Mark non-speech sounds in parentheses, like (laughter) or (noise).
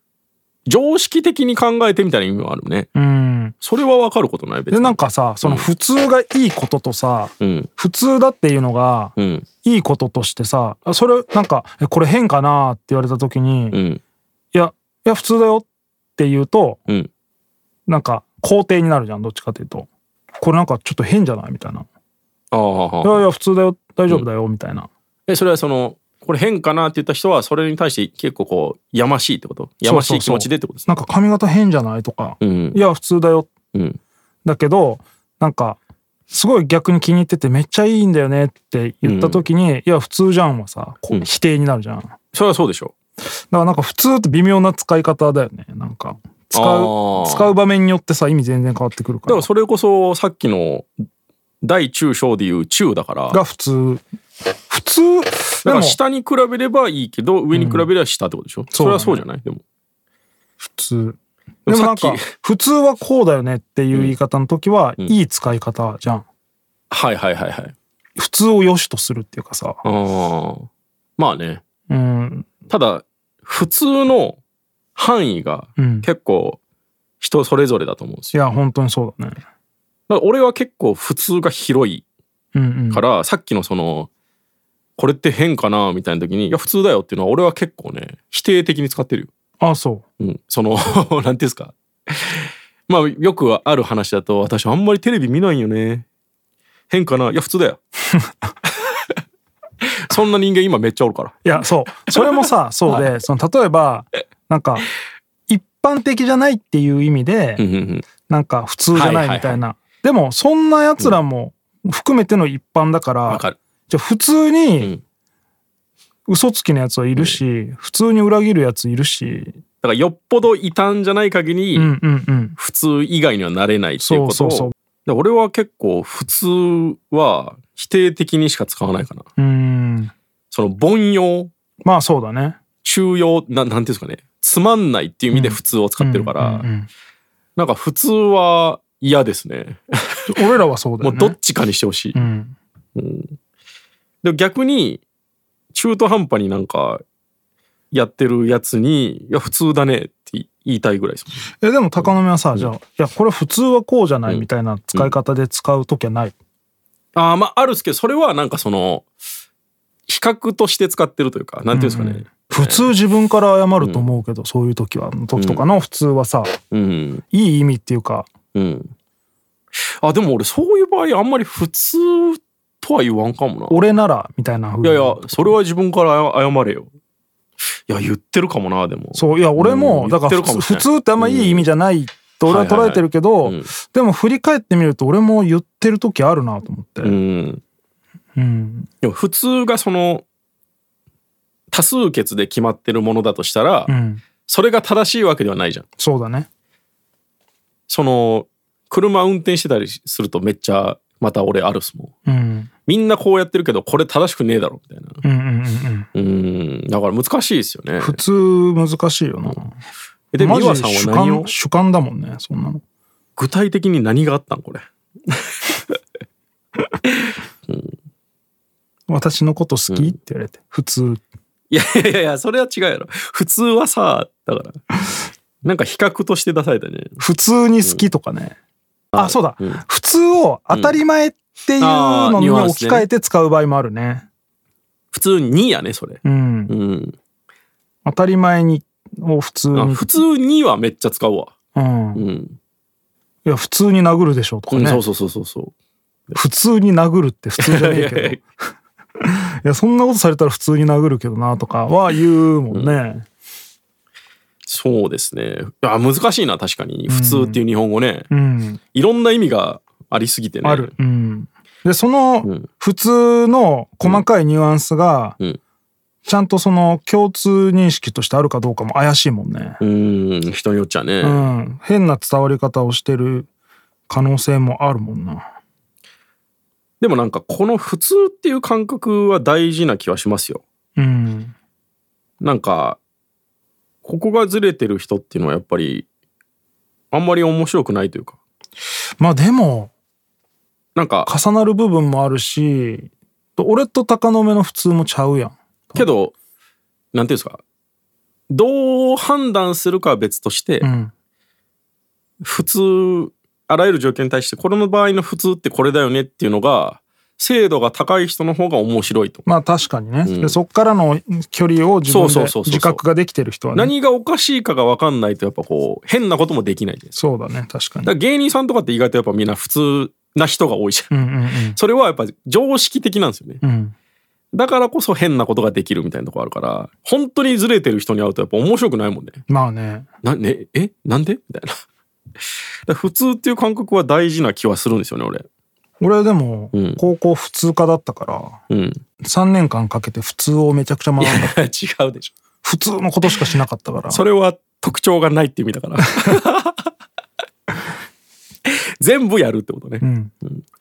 常識的に考えてみたいな意味はあるねうんそれは分かることない別でになんかさその普通がいいこととさ、うん普通だっていうのがうんいいこととしてさあそれなんかえこれ変かなって言われた時に、ういんやいや普通だよって言うとうんなんか肯定になるじゃんどっちかというとこれなんかちょっと変じゃないみたいなあいあやいや普通だよ大丈夫だよみたいな、えそれはそのこれ変かなって言った人はそれに対して結構こうやましいってことやましい気持ちでってことですなねんか髪型変じゃないとか、うんいや普通だようんだけどなんかすごい逆に気に入っててめっちゃいいんだよねって言った時に、いや普通じゃんはさこううん否定になるじゃん、だかそれはそうでしょらなんか普通って微妙な使い方だよねなんか使あうー使う場面によってさ意味全然変わってくるかだかららそれこそさっきの大中小でいう中だからが普通普通だでかもら下に比べればいいけど上に比べれば下ってことでしょ、それはそうじゃないでも普通ででももなさんっきか普通はこうだよねっていう言い方の時は、んいい使い方じゃん (laughs) はいはいはいはい普通を良しとするっていうかさ、ああまあねうん、ただ普通の範囲がうん結構人それぞれだと思うんですいよ。や本当にそうだね。だから俺は結構普通が広いうんうん、から、さっきのそのこれって変かなみたいな時に「いや普通だよ」っていうのは俺は結構ね否定的に使ってるよ。あそうん、その (laughs) なんていうんですかまあよくある話だと私あんまりテレビ見ないよね変かないや普通 (laughs) だよそんな人間今めっちゃおるからういやそうそれも (laughs) さそうで、その例えばなんか一般的じゃないっていう意味で、うんうんうんなんか普通じゃなはいはいいはいみたいな、でもそんなやつらも含めての一般だから、わかるじゃあ普通にん嘘つきのやつはいるし、普通に裏切るやついるし、だからよっぽど異端じゃない限り、うんうんうん、普通以外にはなれないっていうことをそうそうそうで俺は結構普通は否定的にしか使わないかなうんその凡庸まあそうだね。中庸ななんていうんですかねつまんないっていう意味で普通を使ってるから、うんうんなんか普通は嫌ですねうん俺らはそうだよもうね。どっちかにしてほしい、うん、でも逆に中途半端になんかやってるやつに「いや普通だね」って言いたいぐらいですもんねえでも高野目はさ、じゃあいやこれ普通はこうじゃないみたいな使い方で使う時はない、あーまああるんですけどそれはなんかその比較として使ってるというかなんていうんですかね、普通自分から謝ると思うけど、そういう時は時とかの普通はさ、うん、いい意味っていうかうん。あ、でも俺そういう場合あんまり普通とは言わんかも俺ならみたいな風にな。いやいや、それは自分から謝謝れよ。いや、言ってるかもな、でも。そういや俺も、うんだか言らってるかも普しれ普ない通ってあんまいい意味じゃないと俺は捉えてるけど、いはいはいうんでも振り返ってみると俺も言ってる時あるなと思って、うん。うんでも普通がその、多数決で決まってるものだとしたら、うんそれが正しいわけではないじゃん。そうだねその、車運転してたりするとめっちゃ、また俺あるっすもん。うんみんなこうやってるけど、これ正しくねえだろ、みたいな。うんうんうんうんうん。だから難しいですよね。普通難しいよなえでマ美ジ和でさん主は何を観主観だもんねそんなの具体的に何があったんこれ私のこと好き、って言われて普通いやいやいやいやそれは違うやろ普通はさだからなんか比較として出されたね普通に好きとかね、あそうだ、うん普通を当たり前っていうのにうんあーニュアンス置できね換えて使う場合もあるね普通にやねそれうんうん当たり前にを普通あに普通にはめっちゃ使うわうん、ういん、や普通に殴るでしょとかうんね、そうそうそうそうそ普通に殴るって普通じゃういねえやけどいや (laughs) いやそんなことされたら普通に殴るけどなとかは言うもんね、そうですねあ難しいな確かに普通っていう日本語ね、うん、いろんな意味がありすぎてねある。うん、でそのん普通の細かいニュアンスがうんちゃんとその共通認識としてあるかどうかも怪しいもんね。うん人によっちゃね、うん、変な伝わり方をしてる可能性もあるもんな。でもなんかこの普通っていう感覚は大事な気はしますようん、なんかここがずれてる人っていうのはやっぱりあんまり面白くないというかまあでもなんか重なる部分もあるし俺と鷹の目の普通もちゃうやん。けどなんていうんですかどう判断するかは別として、うん、普通あらゆる条件に対してこれの場合の普通ってこれだよねっていうのが精度が高い人の方が面白いと。まあ確かにね、んでそっからの距離を自分そうそうでそうそう自覚ができてる人はね何がおかしいかが分かんないとやっぱこう変なこともできないじゃないですかそうだね確かにだから芸人さんとかって意外とやっぱみんな普通な人が多いじゃん、うんうんそれはやっぱ常識的なんですよねうんうんだからこそ変なことができるみたいなとこあるから本当にずれてる人に会うとやっぱ面白くないもんねまあねなねえなんでみたいな (laughs) だから普通っていう感覚は大事な気はするんですよね俺俺でもうん高校普通科だったから (laughs) うん3年間かけて普通をめちゃくちゃ学んだ違うでしょ普通のことしかしなかったからそれは特徴がないって意味だから (laughs) 全部やるってことね、うん、